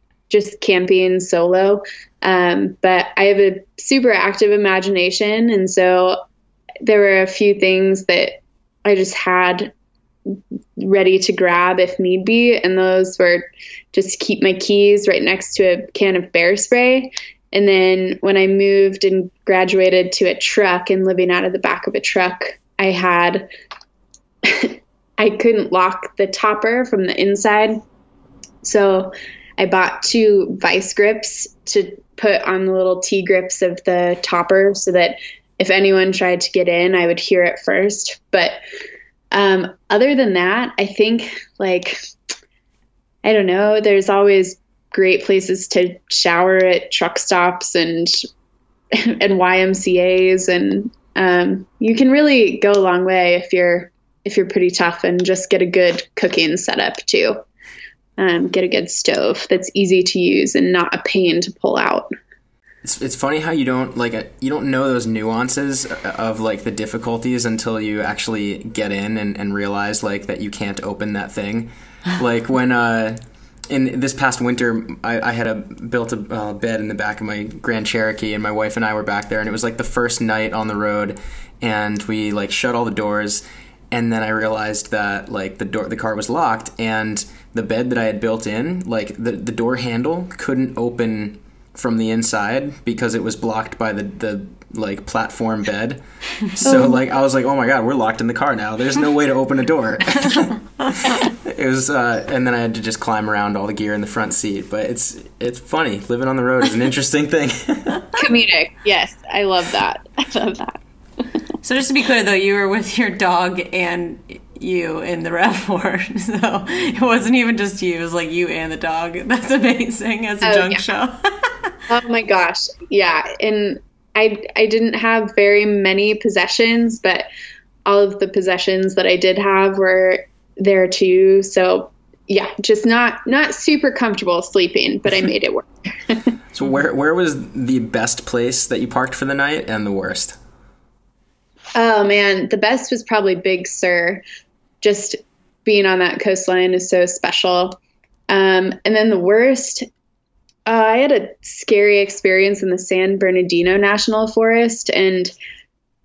just camping solo. Um, but I have a super active imagination, and so there were a few things that I just had ready to grab if need be, and those were just keep my keys right next to a can of bear spray. And then when I moved and graduated to a truck and living out of the back of a truck, I had I couldn't lock the topper from the inside. So I bought two vice grips to put on the little T grips of the topper so that if anyone tried to get in, I would hear it first. But um, other than that, I think like I don't know. There's always great places to shower at truck stops and and YMCA's, and um, you can really go a long way if you're if you're pretty tough and just get a good cooking setup too. Um, get a good stove that's easy to use and not a pain to pull out. It's, it's funny how you don't like you don't know those nuances of like the difficulties until you actually get in and, and realize like that you can't open that thing. like when uh in this past winter, I, I had a built a uh, bed in the back of my Grand Cherokee, and my wife and I were back there, and it was like the first night on the road, and we like shut all the doors, and then I realized that like the door, the car was locked, and the bed that I had built in, like the the door handle couldn't open from the inside because it was blocked by the the like platform bed. So like I was like, oh my god, we're locked in the car now. There's no way to open a door. it was, uh, and then I had to just climb around all the gear in the front seat. But it's it's funny. Living on the road is an interesting thing. Comedic, yes, I love that. I love that. So just to be clear, though, you were with your dog and you in the RAV4, so it wasn't even just you; it was like you and the dog. That's amazing as a Oh, junk yeah. show. Oh my gosh, yeah, and I I didn't have very many possessions, but all of the possessions that I did have were there too. So yeah, just not not super comfortable sleeping, but I made it work. so where where was the best place that you parked for the night, and the worst? Oh man, the best was probably Big Sur. Just being on that coastline is so special. Um, and then the worst, uh, I had a scary experience in the San Bernardino National Forest, and